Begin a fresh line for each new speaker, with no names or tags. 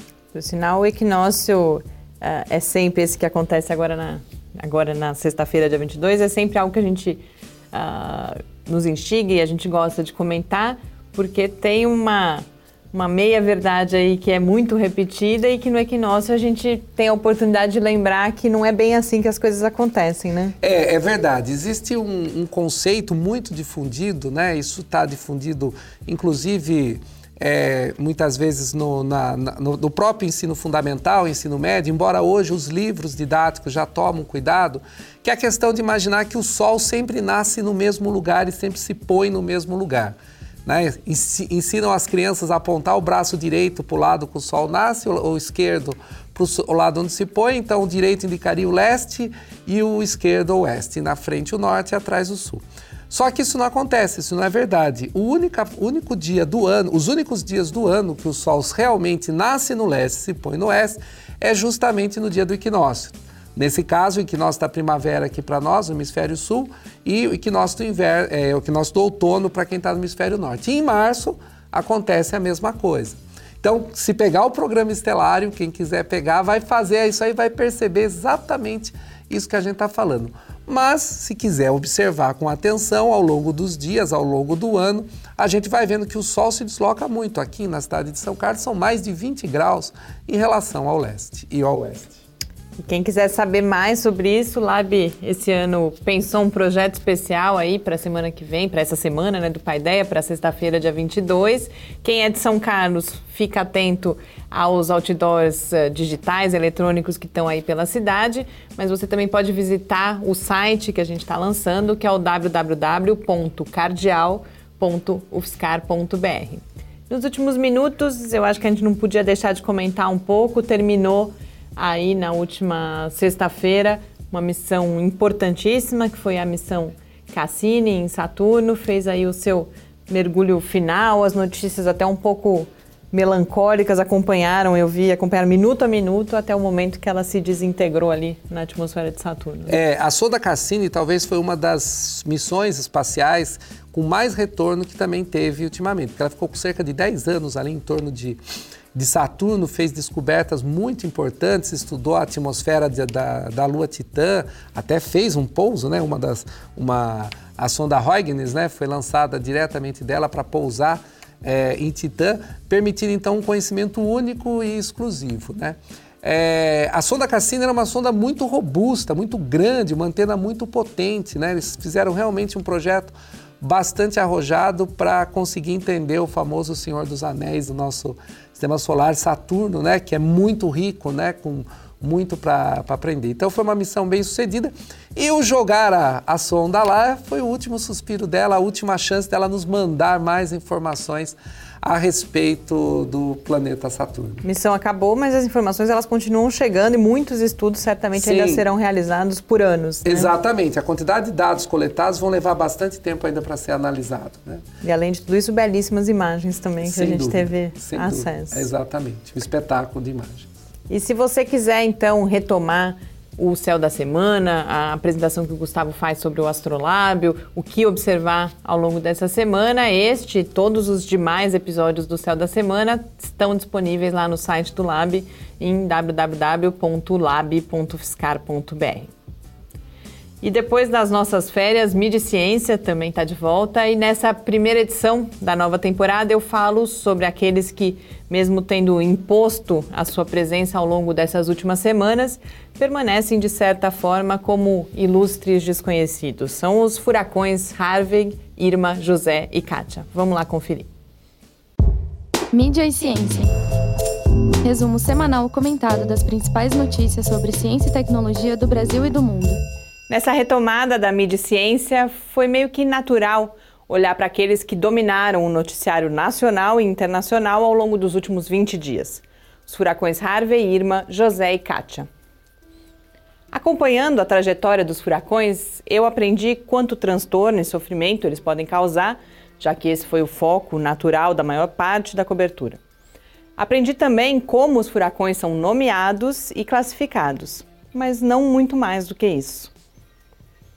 Por sinal, o equinócio uh, é sempre esse que acontece agora na, agora na sexta-feira, dia 22, é sempre algo que a gente uh, nos instiga e a gente gosta de comentar, porque tem uma, uma meia-verdade aí que é muito repetida e que no equinócio a gente tem a oportunidade de lembrar que não é bem assim que as coisas acontecem, né?
É, é verdade. Existe um, um conceito muito difundido, né? Isso está difundido, inclusive é, muitas vezes no, na, no, no, próprio ensino fundamental, ensino médio, embora hoje os livros didáticos já tomam cuidado, que é a questão de imaginar que o Sol sempre nasce no mesmo lugar e sempre se põe no mesmo lugar. Né? Ensinam as crianças a apontar o braço direito para o lado que o Sol nasce, ou o esquerdo para o lado onde se põe, então o direito indicaria o leste e o esquerdo o oeste, na frente o norte e atrás o sul. Só que isso não acontece, isso não é verdade. O único, único dia do ano, os únicos dias do ano que o Sol realmente nasce no leste e se põe no oeste é justamente no dia do equinócio. Nesse caso, o equinócio da primavera aqui para nós, no hemisfério sul, e o equinócio do, inverno, é, o equinócio do outono para quem está no hemisfério norte. E em março acontece a mesma coisa. Então, se pegar o programa estelário, quem quiser pegar, vai fazer isso aí, vai perceber exatamente isso que a gente está falando. Mas, se quiser observar com atenção ao longo dos dias, ao longo do ano, a gente vai vendo que o Sol se desloca muito. Aqui na cidade de São Carlos são mais de 20 graus em relação ao leste e ao oeste.
Quem quiser saber mais sobre isso, Lab esse ano pensou um projeto especial aí para a semana que vem, para essa semana né, do Paideia, para sexta-feira, dia 22. Quem é de São Carlos, fica atento aos outdoors uh, digitais, eletrônicos que estão aí pela cidade, mas você também pode visitar o site que a gente está lançando, que é o www.cardial.ufscar.br. Nos últimos minutos, eu acho que a gente não podia deixar de comentar um pouco, terminou aí na última sexta-feira uma missão importantíssima, que foi a missão Cassini em Saturno, fez aí o seu mergulho final, as notícias até um pouco melancólicas acompanharam, eu vi, acompanharam minuto a minuto até o momento que ela se desintegrou ali na atmosfera de Saturno.
É, a sonda Cassini talvez foi uma das missões espaciais com mais retorno que também teve ultimamente, porque ela ficou com cerca de 10 anos ali em torno de de Saturno fez descobertas muito importantes, estudou a atmosfera de, da, da Lua Titã, até fez um pouso, né? Uma das, uma, a sonda Huygens né? foi lançada diretamente dela para pousar é, em Titã, permitindo então um conhecimento único e exclusivo. Né? É, a sonda Cassini era uma sonda muito robusta, muito grande, uma antena muito potente. Né? Eles fizeram realmente um projeto bastante arrojado para conseguir entender o famoso Senhor dos Anéis do nosso sistema solar, Saturno, né, que é muito rico, né, com muito para aprender. Então foi uma missão bem sucedida. E o jogar a, a sonda lá foi o último suspiro dela, a última chance dela nos mandar mais informações a respeito do planeta Saturno.
A missão acabou, mas as informações elas continuam chegando e muitos estudos certamente Sim. ainda serão realizados por anos.
Né? Exatamente. A quantidade de dados coletados vão levar bastante tempo ainda para ser analisado. Né?
E além de tudo isso, belíssimas imagens também que Sem a gente dúvida. teve Sem acesso.
Dúvida. Exatamente. Um espetáculo de imagens.
E se você quiser então retomar o céu da semana, a apresentação que o Gustavo faz sobre o astrolábio, o que observar ao longo dessa semana. Este e todos os demais episódios do céu da semana estão disponíveis lá no site do Lab em www.lab.fiscar.br. E depois das nossas férias, Mídia e Ciência também está de volta. E nessa primeira edição da nova temporada eu falo sobre aqueles que, mesmo tendo imposto a sua presença ao longo dessas últimas semanas, permanecem de certa forma como ilustres desconhecidos. São os furacões Harvey, Irma, José e Kátia. Vamos lá conferir.
Mídia e Ciência. Resumo semanal comentado das principais notícias sobre ciência e tecnologia do Brasil e do mundo.
Nessa retomada da mídia ciência, foi meio que natural olhar para aqueles que dominaram o noticiário nacional e internacional ao longo dos últimos 20 dias. Os furacões Harvey, Irma, José e Kátia. Acompanhando a trajetória dos furacões, eu aprendi quanto transtorno e sofrimento eles podem causar, já que esse foi o foco natural da maior parte da cobertura. Aprendi também como os furacões são nomeados e classificados, mas não muito mais do que isso.